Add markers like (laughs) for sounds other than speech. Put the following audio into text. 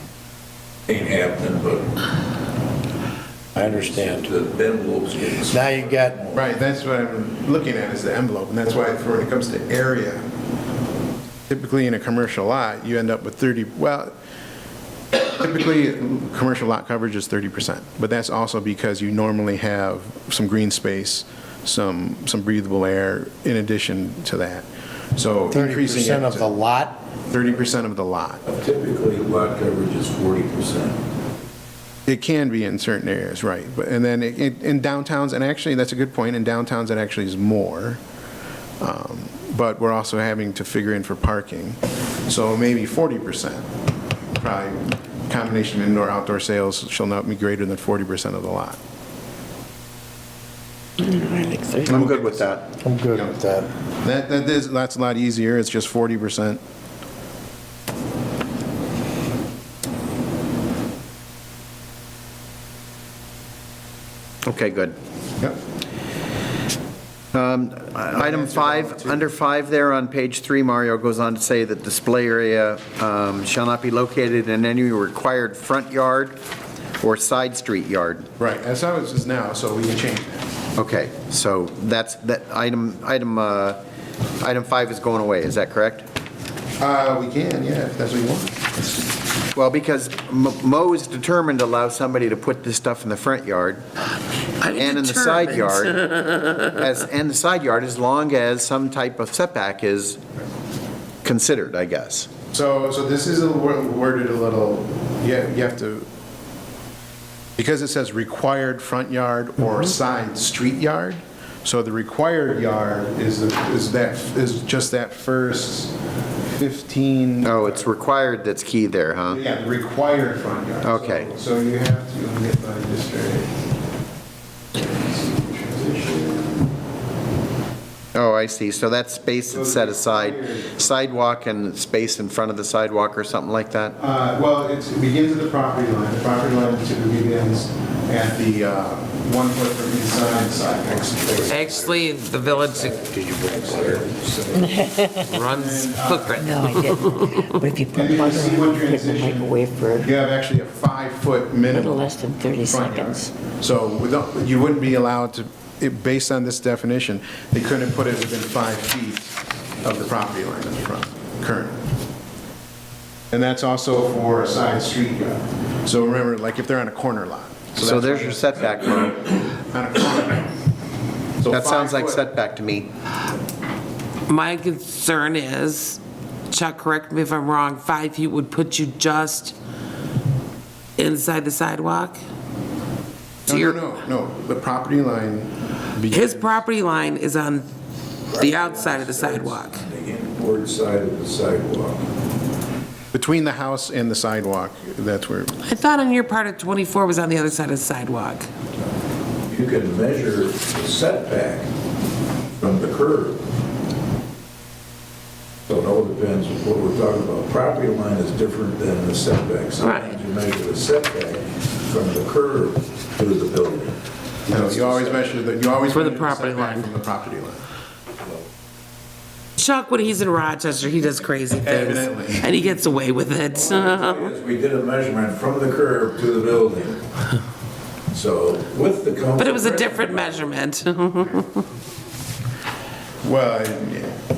ain't happening, but I understand. the envelope's getting. Now you got, Right, that's what I'm looking at is the envelope, and that's why for when it comes to area, typically in a commercial lot, you end up with 30, well, typically, commercial lot coverage is 30%, but that's also because you normally have some green space, some, some breathable air in addition to that. So increasing it 30% of to the lot, 30% of the lot. Typically, lot coverage is forty percent. It can be in certain areas, right. But, and then it- it- in downtowns, and actually, that's a good point, in downtowns, it actually is more. Um, But we're also having to figure in for parking. So maybe 40%, probably combination of indoor-outdoor sales shall not be greater than 40% of the lot. I'm good with that. I'm good with that. That, that is, that's a lot easier, it's just 40%. Okay, good. Um, Yep. Item five, under five there on page three, Mario goes on to say that display area um, shall not be located in any required front yard or side street yard. Right, that's how it is now, so we can change that. Okay, so that's, that item, item, uh, item five is going away, is that correct? Uh, we can, yeah, if that's what you want. Well, because M- Mo is determined to allow somebody to put this stuff in the front yard and in the side yard, as, and the side yard, as long as some type of setback is considered, I guess. So, so this is a wor- worded a little, you have, you have to, because it says required front yard or side street yard, so the required yard is, the- is that, is just that first 15. Oh, it's required that's key there, huh? Yeah, required front yard. Okay. So so you have to, let me get my district. Oh, I see, so that's space that's set aside, sidewalk and space in front of the sidewalk or something like that? Uh, Well, it's- it begins at the property line. The property line typically begins at the uh, one foot from inside sidewalk. Actually, the village (laughs) runs footprint. No, I didn't. But if you put And you water see on, what you put the transition- microwave for, You have actually a five-foot minimum. Little less than 30 front yard. seconds. So without- you wouldn't be allowed to, it- based on this definition, they couldn't put it within five feet of the property line in the front, currently. And that's also for a side street yard. So remember, like if they're on a corner lot. So that's why there's your setback, Mo. On a corner. So That sounds five like foot. setback to me. My concern is, Chuck, correct me if I'm wrong, five feet would put you just inside the sidewalk? No, So you're- No, no, no, the property line. His property line is on the outside of the sidewalk. The inboard side of the sidewalk. Between the house and the sidewalk, that's where, I thought on your part of 24 was on the other side of the sidewalk. You can measure the setback from the curb. So it all depends on what we're talking about. Property line is different than the setback. Sometimes Right. you measure the setback from the curb to the building. no, you always measure, the- you always. For the measure property setback line. From the property line. Chuck, when he's in Rochester, he does crazy things. Evidently. And he gets away with it. (laughs) Uh-huh. Yes, we did a measurement from the curb to the (laughs) building. So with the. But it was a different measurement. (laughs) Well, yeah.